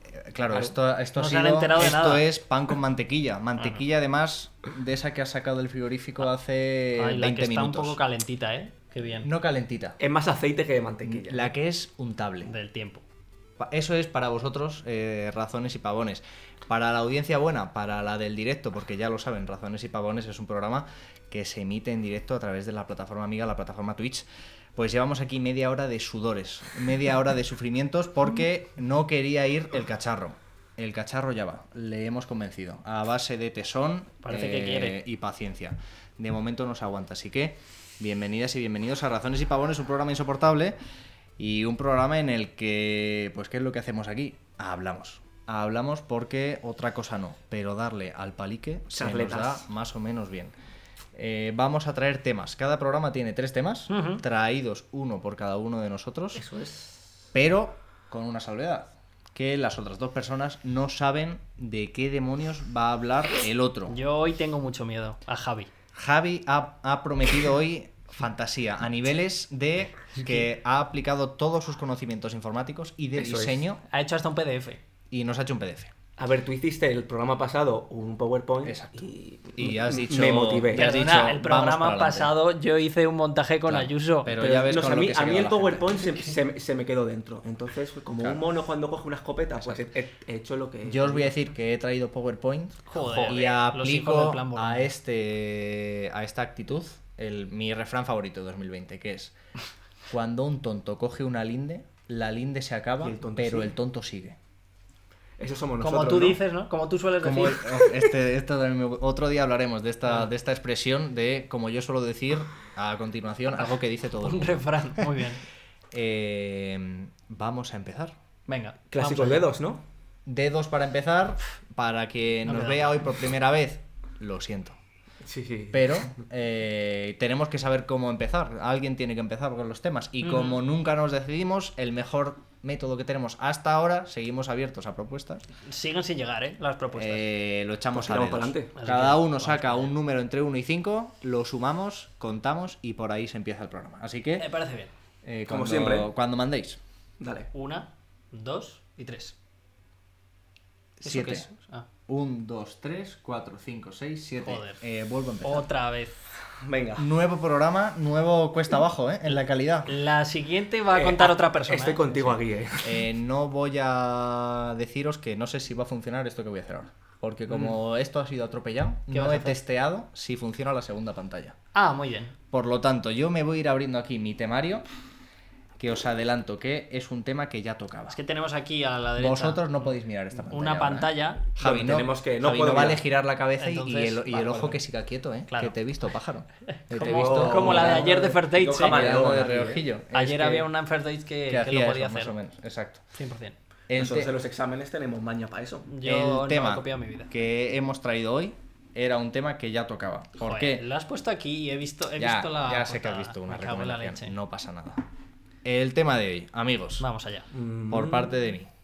eh, Claro, esto, esto No ha se han sido- enterado de esto nada. Ah. es pan con mantequilla. Mantequilla, además, de esa que has sacado del frigorífico hace Ay, 20 la que está Eh, minutos. un poco Eh, calentita, ¿eh? Qué bien. no calentita. Es más aceite que de mantequilla. La que es untable. Del tiempo. Pa- Eso es para vosotros, eh, razones y pavones. Para la audiencia buena, para la del directo, porque ya lo saben, Razones y Pavones es un programa que se emite en directo a través de la plataforma amiga, la plataforma Twitch. Pues llevamos aquí media hora de sudores, media hora de sufrimientos, porque no quería ir el cacharro. El cacharro ya va, le hemos convencido. A base de tesón eh, Parece que quiere. y paciencia. De momento nos aguanta, así que bienvenidas y bienvenidos a Razones y Pavones, un programa insoportable y un programa en el que, pues, ¿qué es lo que hacemos aquí? Hablamos. Hablamos porque otra cosa no, pero darle al palique se nos da Charletas. más o menos bien. Eh, vamos a traer temas. Cada programa tiene tres temas, Ujú. traídos uno por cada uno de nosotros Eso es. pero con una salvedad, que las otras dos personas no saben de qué demonios va a hablar el otro. Yo hoy tengo mucho miedo a Javi. Javi ha, ha prometido hoy fantasía a niveles de que ha aplicado todos sus conocimientos informáticos y de Eso es. diseño Ha hecho hasta un PDF. y nos ha hecho un PDF. A ver, tú hiciste el programa pasado un PowerPoint Exacto. y, Y has dicho- me motivé. Ya has Perdona, dicho, el vamos para programa adelante. pasado yo hice un montaje con Claro, Ayuso. pero- Pero ya ves no, con sé, a lo mí, que se a mí queda el la gente. PowerPoint se, se- se me quedó dentro. Entonces, como Claro. un mono cuando coge una escopeta, pues he, he- he hecho lo que. Yo os voy a decir que he traído PowerPoint Joder, y los hijos del aplico plan Bolonia. a este a esta actitud el, mi refrán favorito de 2020, que es cuando un tonto coge una linde, la linde se acaba, Y el tonto pero sigue. el tonto sigue. Eso somos Como nosotros. tú ¿no? dices, ¿no? Como tú sueles Como- decir. oh, este- esto también me- otro día hablaremos de Ah. esta, de esta expresión de, como yo suelo decir, a continuación, algo que dice todo el Un mundo. refrán. Muy bien. Eh, vamos a empezar. Venga. Clásicos vamos allá. dedos, ¿no? Dedos para empezar, para que No me nos da. vea hoy por primera vez, lo siento. Sí, sí. Pero eh, tenemos que saber cómo empezar. Alguien tiene que empezar con los temas. Y como nunca nos decidimos, el mejor método que tenemos hasta ahora, seguimos abiertos a propuestas. Siguen sin llegar, ¿eh? Las propuestas. eh, lo echamos Pues a tiramos dedos. pa'lante. Así Cada que, uno saca un número entre 1 y 5, lo sumamos, contamos y por ahí se empieza el programa. Así que, Me parece bien. eh, como cuando- siempre. cuando mandéis. Dale. Una, dos y tres. ¿Eso qué 7. es? Ah, 1, 2, 3, 4, 5, 6, 7. Joder. Eh, Vuelvo a empezar. otra vez. Venga. Nuevo programa, nuevo cuesta abajo, ¿eh? En la calidad. La siguiente va a ah, contar Eh, otra persona. Estoy ¿eh? contigo aquí, eh. Eh, no voy a deciros que no sé si va a funcionar esto que voy a hacer ahora. Porque como esto ha sido atropellado, Mm. ¿Qué vas no a he hacer? testeado si funciona la segunda pantalla. Ah, muy bien. Por lo tanto, yo me voy a ir abriendo aquí mi temario, que os adelanto que es un tema que ya tocaba. Es que tenemos aquí a la derecha Vosotros no podéis mirar esta pantalla. una ahora, ¿eh? pantalla. Javi, no, Tenemos que- no Javi, puedo vale mirar. girar la cabeza y- y, Entonces, el, y el vale, ojo vale. que siga quieto, ¿eh? Claro. Que te he visto, pájaro. Que te he Como- visto como la de mirando- ayer de Fair Trade, Yo ¿eh? jamás le mirando hago de a nadie, reojillo. Es Ayer que- había una Enferdoid que, que que hacía lo eso, podía más o hacer. menos, exacto. 100%. El Nosotros te- en los exámenes tenemos maña para eso. Yo el no he tema copiado mi vida. que hemos traído hoy era un tema que ya tocaba. ¿Por Joder, qué? Lo has puesto aquí y he visto, he ya visto la. ya sé que has portada. visto una Me cago en la leche. recomendación. No pasa nada. El tema de hoy, amigos, Vamos allá. por parte de mí.